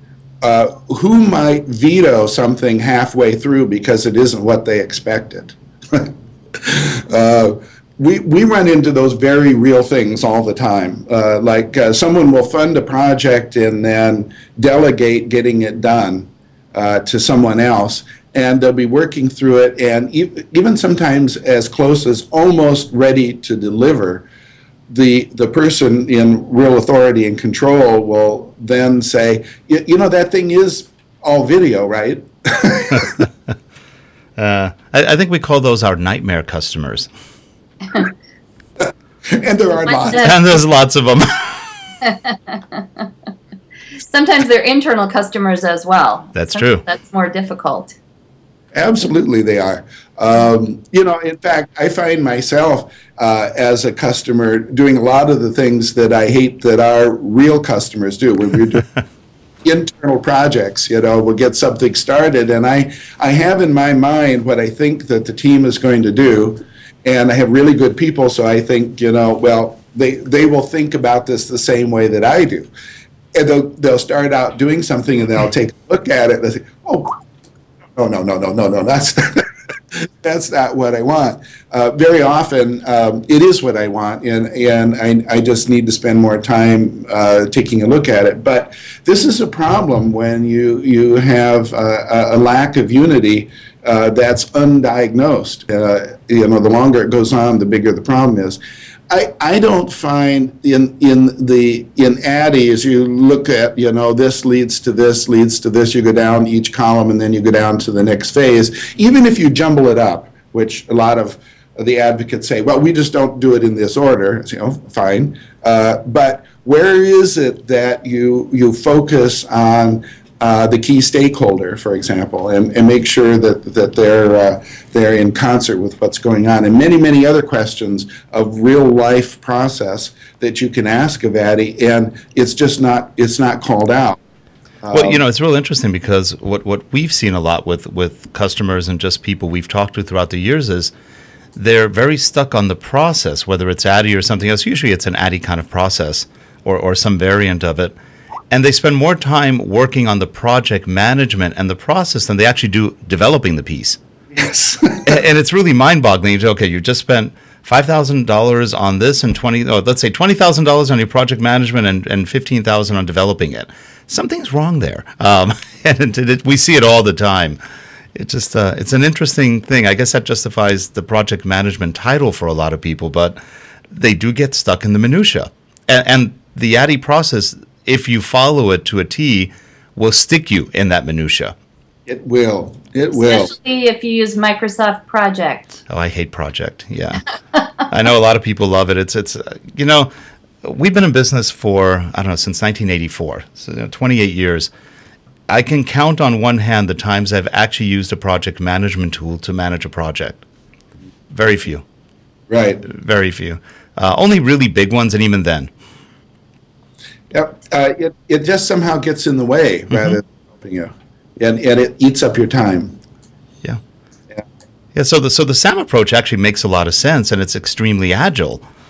Uh, who might veto something halfway through because it isn't what they expected? uh, we, we run into those very real things all the time. Uh, like uh, someone will fund a project and then delegate getting it done uh, to someone else, and they'll be working through it, and e- even sometimes as close as almost ready to deliver. The, the person in real authority and control will then say, you know, that thing is all video, right? Uh, I, I, think we call those our nightmare customers. and there are lots. And there's lots of them. Sometimes they're internal customers as well. That's Sometimes true. That's more difficult. Absolutely, they are. Um, you know, in fact, I find myself uh, as a customer doing a lot of the things that I hate that our real customers do when we're doing internal projects. You know, we'll get something started, and I I have in my mind what I think that the team is going to do, and I have really good people, so I think you know, well, they they will think about this the same way that I do, and they'll they'll start out doing something, and then they'll take a look at it and say, oh, no, no, no, no, no, no, that's. that's not what I want. Uh, very often, um, it is what I want, and and I, I just need to spend more time uh, taking a look at it. But this is a problem when you you have a, a lack of unity uh, that's undiagnosed. Uh, you know, the longer it goes on, the bigger the problem is. I, I don't find in in the in ADDIE as you look at you know this leads to this leads to this you go down each column and then you go down to the next phase. Even if you jumble it up which a lot of the advocates say well we just don't do it in this order you know fine. Uh, but where is it that you you focus on uh, the key stakeholder, for example, and, and make sure that, that they're, uh, they're in concert with what's going on. And many, many other questions of real life process that you can ask of ADDIE, and it's just not, it's not called out. Well, you know, it's real interesting because what, what we've seen a lot with, with customers and just people we've talked to throughout the years is they're very stuck on the process, whether it's ADDIE or something else. Usually it's an ADDIE kind of process or, or some variant of it. And they spend more time working on the project management and the process than they actually do developing the piece. Yes. and, it's really mind boggling. Okay, you just spent five thousand dollars on this and twenty oh let's say twenty thousand dollars on your project management and, and fifteen thousand on developing it. Something's wrong there. Um, and it, it, we see it all the time. It just uh, it's an interesting thing. I guess that justifies the project management title for a lot of people, but they do get stuck in the minutia. And, and the ADDIE process, if you follow it to a T, will stick you in that minutia. It will. It will. Especially if you use Microsoft Project. Oh, I hate Project. Yeah, I know a lot of people love it. It's it's uh, you know, we've been in business for I don't know since 1984, so you know, 28 years. I can count on one hand the times I've actually used a project management tool to manage a project. Very few. Right. Very few. Uh, only really big ones, and even then. Yep. Uh, it, it just somehow gets in the way rather than helping you. And, and it eats up your time. Yeah. Yeah. Yeah. So the so the SAM approach actually makes a lot of sense, and it's extremely agile.